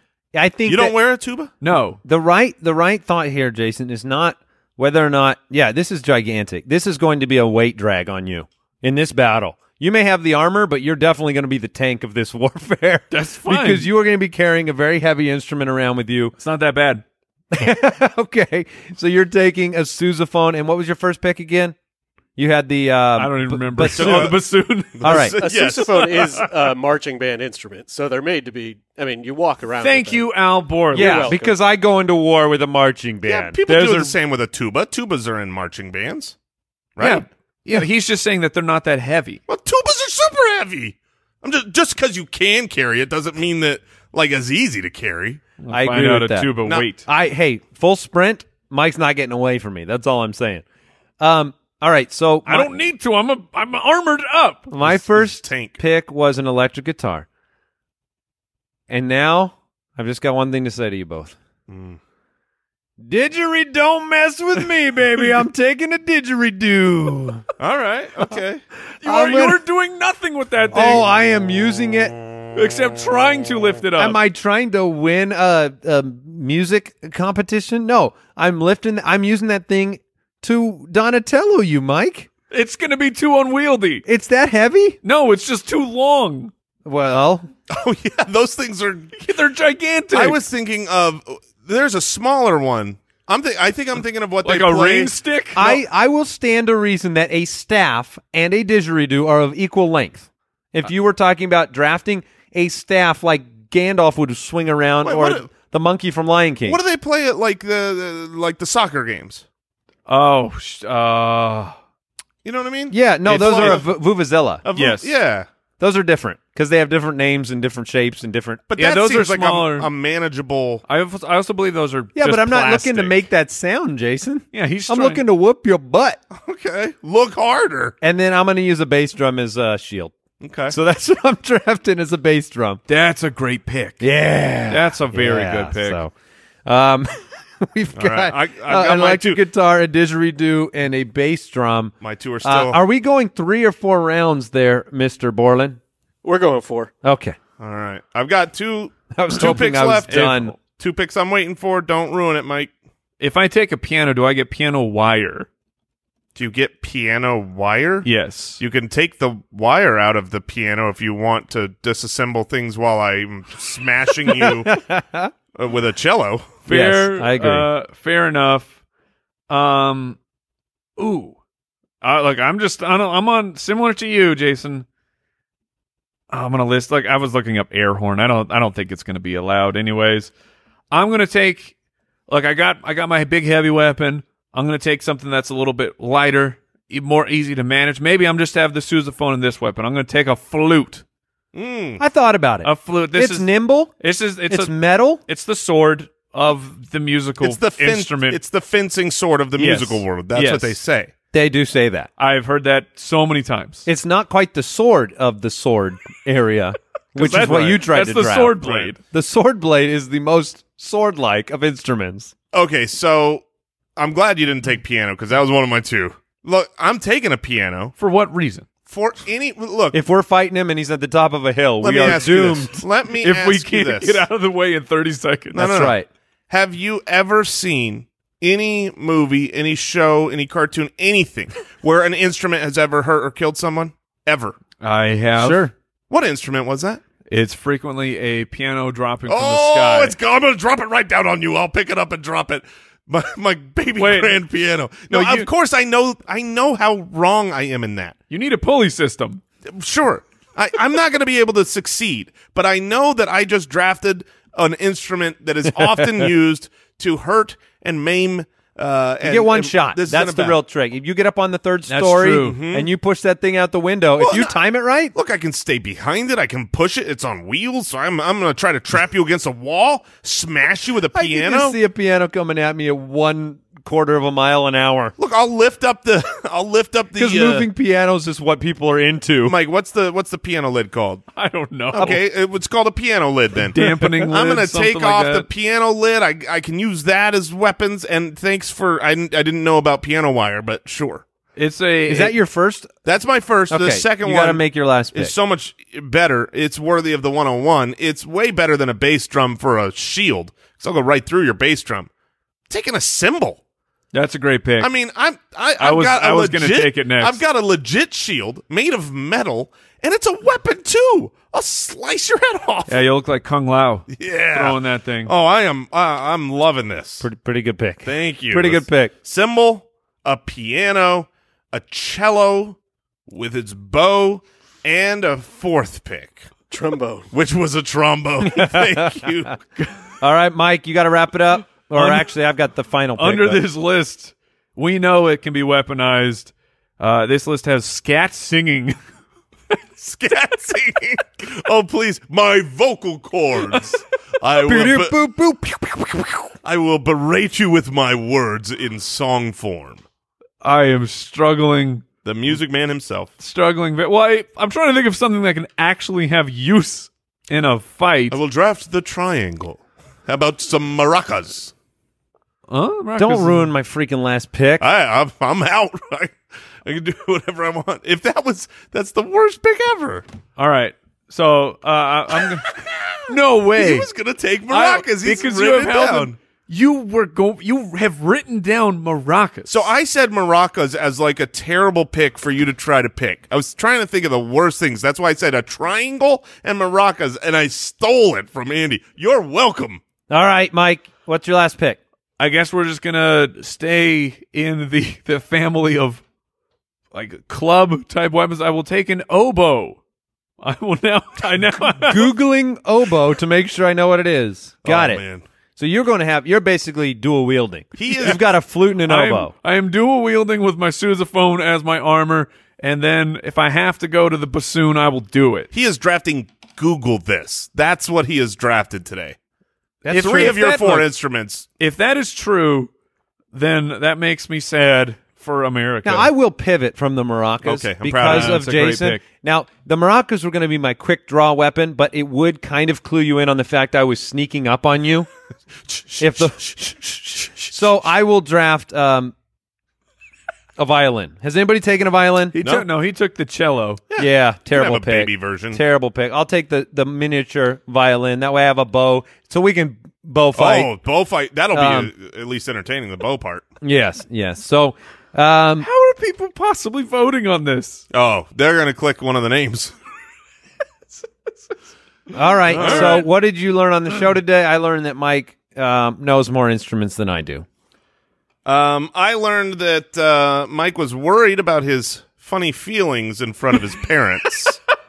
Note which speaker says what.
Speaker 1: I think
Speaker 2: You don't
Speaker 1: that-
Speaker 2: wear a tuba?
Speaker 3: No,
Speaker 1: the right the right thought here, Jason, is not whether or not yeah, this is gigantic. This is going to be a weight drag on you in this battle. You may have the armor, but you're definitely going to be the tank of this warfare.
Speaker 3: That's fine.
Speaker 1: Because you are going to be carrying a very heavy instrument around with you.
Speaker 3: it's not that bad.
Speaker 1: okay. So you're taking a sousaphone and what was your first pick again? You had the uh
Speaker 2: Um,
Speaker 3: I don't even
Speaker 1: b-
Speaker 3: remember.
Speaker 1: bassoon.
Speaker 3: Oh, the bassoon.
Speaker 1: All right.
Speaker 2: Yes.
Speaker 4: A sousaphone is a marching band instrument, so they're made to be. I mean, you walk around.
Speaker 3: Thank
Speaker 4: with them.
Speaker 3: you, Al Borland.
Speaker 4: You're
Speaker 1: Yeah,
Speaker 4: welcome.
Speaker 1: because I go into war with a marching band.
Speaker 2: Yeah, people
Speaker 1: Those
Speaker 2: do
Speaker 1: are
Speaker 2: the same with a tuba. Tubas are in marching bands, right?
Speaker 3: yeah, yeah. He's just saying that they're not that heavy.
Speaker 2: Well, tubas are super heavy. I'm just just because you can carry it doesn't mean that like it's easy to carry.
Speaker 1: I
Speaker 3: Find
Speaker 1: agree
Speaker 3: out
Speaker 1: with
Speaker 3: a
Speaker 1: that.
Speaker 3: tuba
Speaker 2: No.
Speaker 3: weight.
Speaker 1: I hey, full sprint. Mike's not getting away from me. That's all I'm saying. Um, all right. So
Speaker 3: I don't need to. I'm a. I'm armored up.
Speaker 1: my first
Speaker 2: tank.
Speaker 1: pick was an electric guitar, and now I've just got one thing to say to you both.
Speaker 3: Mm.
Speaker 1: Didgeridoo, don't mess with me, baby. I'm taking a didgeridoo.
Speaker 2: All right, okay.
Speaker 3: You are,
Speaker 1: I'm gonna-
Speaker 3: You're doing nothing with that thing.
Speaker 1: oh, I am using it.
Speaker 3: except trying to lift it up.
Speaker 1: Am I trying to win a, a music competition? No, I'm lifting. I'm using that thing to Donatello. You, Mike.
Speaker 3: It's going to be too unwieldy.
Speaker 1: It's that heavy?
Speaker 3: No, it's just too long.
Speaker 1: Well,
Speaker 2: Oh yeah, those things are.
Speaker 3: They're gigantic.
Speaker 2: I was thinking of there's a smaller one. I'm th- I think I'm thinking of what
Speaker 3: like
Speaker 2: they
Speaker 3: a
Speaker 2: play.
Speaker 3: rain stick.
Speaker 1: I, I will stand to reason that a staff and a didgeridoo are of equal length. If you were talking about drafting a staff like Gandalf would swing around
Speaker 2: Wait,
Speaker 1: or
Speaker 2: what a-
Speaker 1: the monkey from Lion King.
Speaker 2: What do they play at like the, the like the soccer games?
Speaker 3: oh, sh- uh,
Speaker 2: You know what I mean?
Speaker 1: yeah, no,
Speaker 2: It's
Speaker 1: those
Speaker 2: like
Speaker 1: are
Speaker 2: a-
Speaker 1: a vu- vuvuzela.
Speaker 2: Of-
Speaker 3: Yes.
Speaker 2: Yeah.
Speaker 1: those are different because they have different names and different shapes and different.
Speaker 2: But
Speaker 3: Yeah,
Speaker 2: that
Speaker 3: those are
Speaker 2: seems like
Speaker 3: smaller.
Speaker 2: a, a manageable.
Speaker 3: I, al- I also believe those are.
Speaker 1: yeah,
Speaker 3: just
Speaker 1: but I'm not looking
Speaker 3: plastic.
Speaker 1: to make that sound, Jason.
Speaker 3: Yeah, he's.
Speaker 1: I'm
Speaker 3: trying-
Speaker 1: looking to whoop your butt,
Speaker 2: Okay. Look harder.
Speaker 1: and then I'm going to use a bass drum as a shield.
Speaker 2: Okay.
Speaker 1: So that's what I'm drafting as a bass drum.
Speaker 3: That's a great pick.
Speaker 1: Yeah,
Speaker 3: That's a very
Speaker 1: Yeah,
Speaker 3: good pick.
Speaker 1: So, um, we've
Speaker 2: right,
Speaker 1: got,
Speaker 2: I- I've
Speaker 1: uh,
Speaker 2: got
Speaker 1: an
Speaker 2: mine
Speaker 1: electric
Speaker 2: too.
Speaker 1: guitar, a didgeridoo, and a bass drum.
Speaker 2: my two are still.
Speaker 1: Uh, are we going three or four rounds there, Mister Borland?
Speaker 4: We're going for.
Speaker 1: Okay,
Speaker 2: all right. I've got two.
Speaker 1: I was
Speaker 2: Two
Speaker 1: hoping
Speaker 2: picks
Speaker 1: I was
Speaker 2: left.
Speaker 1: done.
Speaker 2: Two picks I'm waiting for. Don't ruin it, Mike.
Speaker 3: If I take a piano, do I get piano wire?
Speaker 2: Do you get piano wire?
Speaker 3: Yes.
Speaker 2: You can take the wire out of the piano if you want to disassemble things while I'm smashing you uh, with a cello.
Speaker 3: fair.
Speaker 1: Yes, I agree.
Speaker 3: Uh, fair enough. Um, ooh, uh, like I'm just I don't, I'm on similar to you, Jason. I'm gonna list like I was looking up air horn. I don't I don't think it's gonna be allowed anyways. I'm gonna take like I got I got my big heavy weapon. I'm gonna take something that's a little bit lighter, e- more easy to manage. Maybe I'm just have the sousaphone in this weapon. I'm gonna take a flute.
Speaker 2: Mm.
Speaker 1: I thought about it.
Speaker 3: A flute. This
Speaker 1: it's
Speaker 3: is
Speaker 1: nimble.
Speaker 3: this is it's
Speaker 1: It's,
Speaker 3: a,
Speaker 1: metal.
Speaker 3: it's the sword of the musical
Speaker 2: It's the fin-
Speaker 3: instrument.
Speaker 2: It's the fencing sword of the
Speaker 3: Yes.
Speaker 2: musical world. That's
Speaker 3: Yes.
Speaker 2: what they say.
Speaker 1: They do say that.
Speaker 3: I've heard that so many times.
Speaker 1: It's not quite the sword of the sword area, which is
Speaker 3: That's
Speaker 1: what
Speaker 3: right.
Speaker 1: you tried
Speaker 3: That's
Speaker 1: to
Speaker 3: the
Speaker 1: draft.
Speaker 3: sword blade.
Speaker 1: The sword blade is the most sword-like of instruments.
Speaker 2: Okay, so I'm glad you didn't take piano because that was one of my two. Look, I'm taking a piano
Speaker 3: For what reason?
Speaker 2: for any look.
Speaker 1: If we're fighting him and he's at the top of a hill,
Speaker 2: let
Speaker 1: we
Speaker 2: me
Speaker 1: are
Speaker 2: ask
Speaker 1: doomed.
Speaker 2: you this. Let me
Speaker 3: If we
Speaker 2: ask you
Speaker 3: can't
Speaker 2: this.
Speaker 3: get out of the way in 30 seconds.
Speaker 2: No, no,
Speaker 1: That's
Speaker 2: no.
Speaker 1: right.
Speaker 2: Have you ever seen any movie, any show, any cartoon, anything where an instrument has ever hurt or killed someone? Ever?
Speaker 3: I have.
Speaker 1: Sure.
Speaker 2: What instrument was that?
Speaker 3: It's frequently a piano dropping from the
Speaker 2: Oh,
Speaker 3: sky.
Speaker 2: it's go- I'm gonna drop it right down on you. I'll pick it up and drop it. My my baby
Speaker 3: Wait.
Speaker 2: grand piano. No,
Speaker 3: No, you-
Speaker 2: of course I know. I know how wrong I am in that.
Speaker 3: you need a pulley system.
Speaker 2: Sure, I, I'm not going to be able to succeed, but I know that I just drafted an instrument that is often used to hurt and maim Uh,
Speaker 1: You
Speaker 2: and-
Speaker 1: get one
Speaker 2: and
Speaker 1: shot.
Speaker 2: this is
Speaker 1: That's
Speaker 2: in a
Speaker 1: the
Speaker 2: bat-
Speaker 1: real trick. If you get up on the third
Speaker 3: That's
Speaker 1: story
Speaker 3: true.
Speaker 1: and you push that thing out the window, if you
Speaker 2: Mm-hmm. no-
Speaker 1: time it right,
Speaker 2: Look, I can stay behind it. I can push it. It's on wheels, so I'm I'm gonna try to trap you against a wall, smash you with a
Speaker 1: I can
Speaker 2: piano.
Speaker 1: just see a piano coming at me at one quarter of a mile an hour.
Speaker 2: Look, I'll lift up the I'll lift up the
Speaker 1: Because
Speaker 2: uh,
Speaker 1: moving pianos is what people are into.
Speaker 2: Mike, what's the what's the piano lid called?
Speaker 3: I don't know.
Speaker 1: Oh.
Speaker 2: Okay, it- it's called a piano lid. Then
Speaker 3: Dampening
Speaker 2: I'm
Speaker 3: lid,
Speaker 2: gonna
Speaker 3: something
Speaker 2: take
Speaker 3: like
Speaker 2: off the
Speaker 3: that.
Speaker 2: piano lid. I I can use that as weapons. And thanks for I didn't, I didn't know about piano wire, but sure.
Speaker 3: It's a.
Speaker 1: is that your first?
Speaker 2: That's my first.
Speaker 1: Okay,
Speaker 2: the second
Speaker 1: you
Speaker 2: one
Speaker 1: gotta make your last pick.
Speaker 2: is so much better. It's worthy of the 101. It's way better than a bass drum for a shield. Because I'll go right through your bass drum. Taking a cymbal.
Speaker 3: That's a great pick.
Speaker 2: I mean, I'm I,
Speaker 3: I
Speaker 2: I've
Speaker 3: was-
Speaker 2: got a
Speaker 3: I was
Speaker 2: legit,
Speaker 3: gonna take it next.
Speaker 2: I've got a legit shield made of metal, and it's a weapon too. I'll slice your head off.
Speaker 3: yeah, you look like Kung Lao
Speaker 2: Yeah.
Speaker 3: throwing that thing.
Speaker 2: Oh, I am. I I'm loving this.
Speaker 1: pretty, pretty good pick.
Speaker 2: Thank you.
Speaker 1: Pretty good pick.
Speaker 2: Cymbal, a piano, a cello with its bow, and a fourth pick,
Speaker 4: Trombone.
Speaker 2: which was a trombone. Thank you.
Speaker 1: All right, Mike, you got to wrap it up. Or
Speaker 3: Un-
Speaker 1: actually, I've got the final pick,
Speaker 3: Under
Speaker 1: but-
Speaker 3: this list, we know it can be weaponized. Uh, this list has scat singing.
Speaker 2: Scat singing. Oh, please, my vocal cords. I will. be- I will berate you with my words in song form.
Speaker 3: I am struggling,
Speaker 2: The music man himself.
Speaker 3: struggling. But well, I, I'm trying to think of something that can actually have use in a fight.
Speaker 2: I will draft the triangle. How about some maracas?
Speaker 3: Huh? Maracas
Speaker 1: Don't
Speaker 3: is-
Speaker 1: ruin my freaking last pick.
Speaker 2: I, I'm, I'm out. I, I can do whatever I want. If that was, that's the worst pick ever.
Speaker 3: All right. So uh, I, I'm. Gonna, no way.
Speaker 2: He was gonna take
Speaker 3: I-
Speaker 2: maracas. He's
Speaker 3: because
Speaker 2: because
Speaker 3: you have
Speaker 2: it
Speaker 3: held
Speaker 2: down.
Speaker 3: them- You were go. You have written down maracas.
Speaker 2: So I said maracas as like a terrible pick for you to try to pick. I was trying to think of the worst things. That's why I said a triangle and maracas, and I stole it from Andy. You're welcome.
Speaker 1: All right, Mike, what's your last pick?
Speaker 3: I guess we're just gonna stay in the the family of like club type weapons. I will take an oboe. I will now. I now.
Speaker 1: Googling oboe to make sure I know what it is. Got
Speaker 2: Oh,
Speaker 1: it.
Speaker 2: man.
Speaker 1: So you're going to have you're basically dual wielding.
Speaker 2: He is-
Speaker 1: You've got a flute and an
Speaker 3: I am,
Speaker 1: oboe.
Speaker 3: I am dual wielding with my sousaphone as my armor, and then if I have to go to the bassoon, I will do it.
Speaker 2: He is drafting Google this. That's what he has drafted today.
Speaker 1: That's
Speaker 2: Three
Speaker 1: true.
Speaker 2: of your
Speaker 1: That
Speaker 2: four
Speaker 1: one.
Speaker 2: instruments.
Speaker 3: If that is true, then that makes me sad for America.
Speaker 1: Now I will pivot from the maracas
Speaker 2: Okay, I'm proud of
Speaker 1: because
Speaker 3: you.
Speaker 1: of,
Speaker 3: That's a great
Speaker 1: Jason.
Speaker 3: pick.
Speaker 1: Now the maracas were going to be my quick draw weapon, but it would kind of clue you in on the fact I was sneaking up on you. if the so, I will draft um, a violin. Has anybody taken a violin?
Speaker 3: he took no. He took the cello.
Speaker 1: Yeah, terrible
Speaker 2: have a
Speaker 1: pick.
Speaker 2: baby version.
Speaker 1: Terrible pick. I'll take the the miniature violin. That way I have a bow, so we can bow fight.
Speaker 2: Oh, bow fight. That'll
Speaker 1: Um,
Speaker 2: be uh, at least entertaining, the bow part.
Speaker 1: Yes, yes. So, um,
Speaker 3: How are people possibly voting on this?
Speaker 2: Oh, they're going to click one of the names.
Speaker 1: all right. so,
Speaker 3: right.
Speaker 1: what did you learn on the show today? I learned that Mike um, knows more instruments than I do.
Speaker 2: Um, I learned that uh, Mike was worried about his funny feelings in front of his parents.